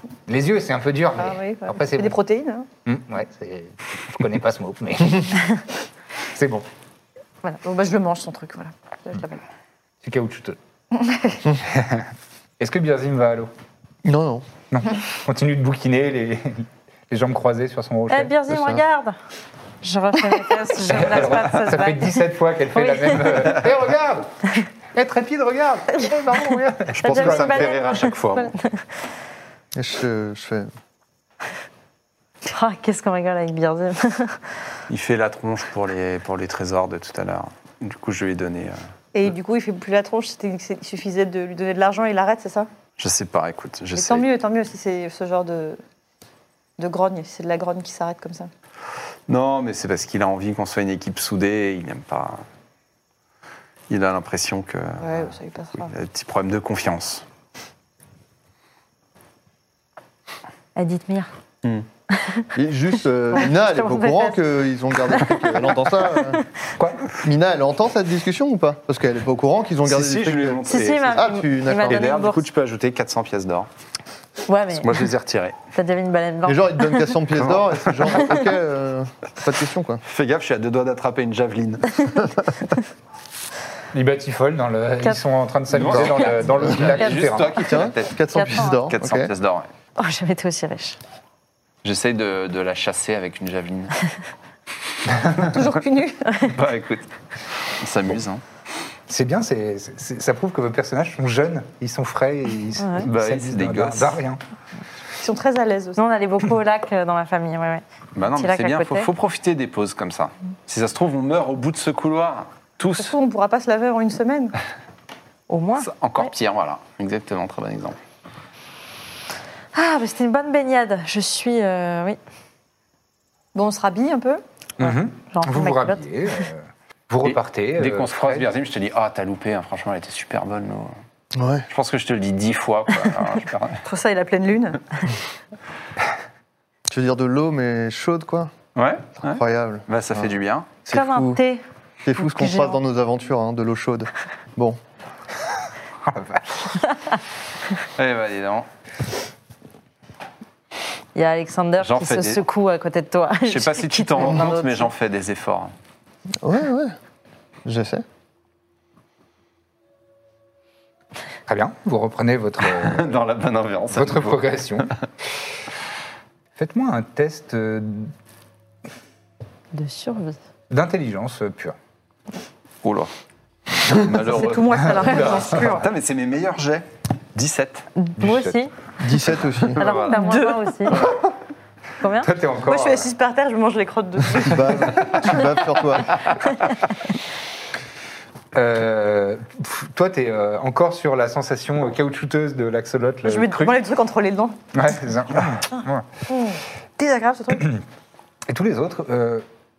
Les yeux, c'est un peu dur, mais Ah oui, ouais. après, c'est C'est des bon. protéines. hein. Hmm, ouais, c'est- je connais pas ce mot, mais c'est bon. Voilà. Bon, bah, je le mange, son truc, voilà. Je l'appelle. C'est caoutchouteux. Est-ce que Birzim va à l'eau Non, non. Non. Continue de bouquiner, les, les jambes croisées sur son Eh, rocher. Birzim, ça. regarde Je refais mes tests, je ne lasse pas de cette Ça fait blague. 17 fois qu'elle fait la Oui. même. euh, Eh, regarde Eh, Trépide, regarde Eh, pardon, regarde Je pense déjà que vu ça une me fait baleine rire à chaque fois. moi. Et Je, je fais. Ah, qu'est-ce qu'on rigole avec Birzim. Il fait la tronche pour les, pour les trésors de tout à l'heure. Du coup, je lui ai donné. euh, Et du coup, il fait plus la tronche, c'était- c'est- il suffisait de lui donner de l'argent et il arrête, c'est ça je sais pas, écoute, Mais j'essaie. tant mieux, tant mieux si c'est ce genre de, de grogne, si c'est de la grogne qui s'arrête comme ça. Non, mais c'est parce qu'il a envie qu'on soit une équipe soudée. Il n'aime pas. Il a l'impression que. Ouais, ça lui passera. Il a un petit problème de confiance. Edith-Mir. Et juste, euh, Mina, elle est pas au Comment on courant fait qu'ils ont gardé. le truc, Elle entend ça. euh. Quoi Mina, elle entend cette discussion ou pas Parce qu'elle est pas au courant qu'ils ont gardé. Si, des si, je trucs. lui ai montré. Si, si, il m'a Ah, tu- il d'accord. m'a Et donné d'ailleurs, une du bourse. coup, tu peux ajouter 400 pièces d'or. Ouais, mais Moi, je les ai retirées. t'as déjà vu une baleine blanche. Les gens, ils te donnent 400 pièces d'or et c'est genre, ok, euh, pas de question quoi. Fais gaffe, je suis à deux doigts d'attraper une javeline. Ils batifolent dans le. Ils Quatre- sont en train de s'amuser dans le, dans le C'est lac juste souterrain. toi qui tiens la Tiens, tête. 400 pièces d'or. 400 ok. pièces d'or, ouais. Oh, j'avais été aussi riche. J'essaye de, de la chasser avec une javeline. Toujours plus nu. bah écoute, on s'amuse. Hein. C'est bien, c'est- c'est- ça prouve que vos personnages sont jeunes, ils sont frais, et ils sont Bah oui, c'est des gosses. rien. Ils sont très à l'aise aussi. Nous, on allait beaucoup au lac euh, dans ma famille. Ouais, ouais. Bah non, Petit mais lac c'est à bien, faut, côté. faut profiter des pauses comme ça. Si ça se trouve, on meurt au bout de ce couloir, Surtout, tous. on ne pourra pas se laver en une semaine. Au moins. C'est Encore pire, voilà. Exactement, très bon exemple. Ah, bah, mais c'était une bonne baignade. Je suis. euh, oui. Bon, on se rhabille un peu. Mhm. Genre, Vous ma vous culotte. rhabillez, euh, vous repartez. Dès euh, qu'on se croise, frais. Birzim, je te dis Ah, t'as loupé, hein, franchement, elle était super bonne. l'eau. Ouais. Je pense que je te le dis dix fois. quoi. Alors, je perds- Entre ça et la pleine lune. Je veux dire de l'eau, mais chaude quoi. Ouais, ouais. Incroyable. Bah, ça fait du bien. C'est Comme un fou. thé. C'est fou ce qu'on se passe dans nos aventures, hein, de l'eau chaude. Bon, Allez, bah, dis donc. Il y a Alexander J'en qui se fais des- secoue à côté de toi. Je sais pas si tu t'en rends compte, mais j'en fais des efforts. ouais, ouais. J'essaie. Très bien, vous reprenez votre, euh, Dans la bonne ambiance. votre progression. Faites-moi un test euh, De survie. d'intelligence euh, pure. Oula. Malheureux. C'est tout moi, ça la Putain, mais c'est mes meilleurs jets. 17. Moi aussi. 17 aussi. Alors Voilà. t'as moins Deux. un aussi. Combien Toi, t'es encore. Moi, je suis euh, assise par terre, je mange les crottes de tu te baves, tu te baves sur toi. euh, pff, toi, t'es euh, encore sur la sensation euh, caoutchouteuse de l'axolot. Je me prends les trucs entre les dents. Ouais, c'est ça. Désagréable ce truc. Et tous les autres, euh,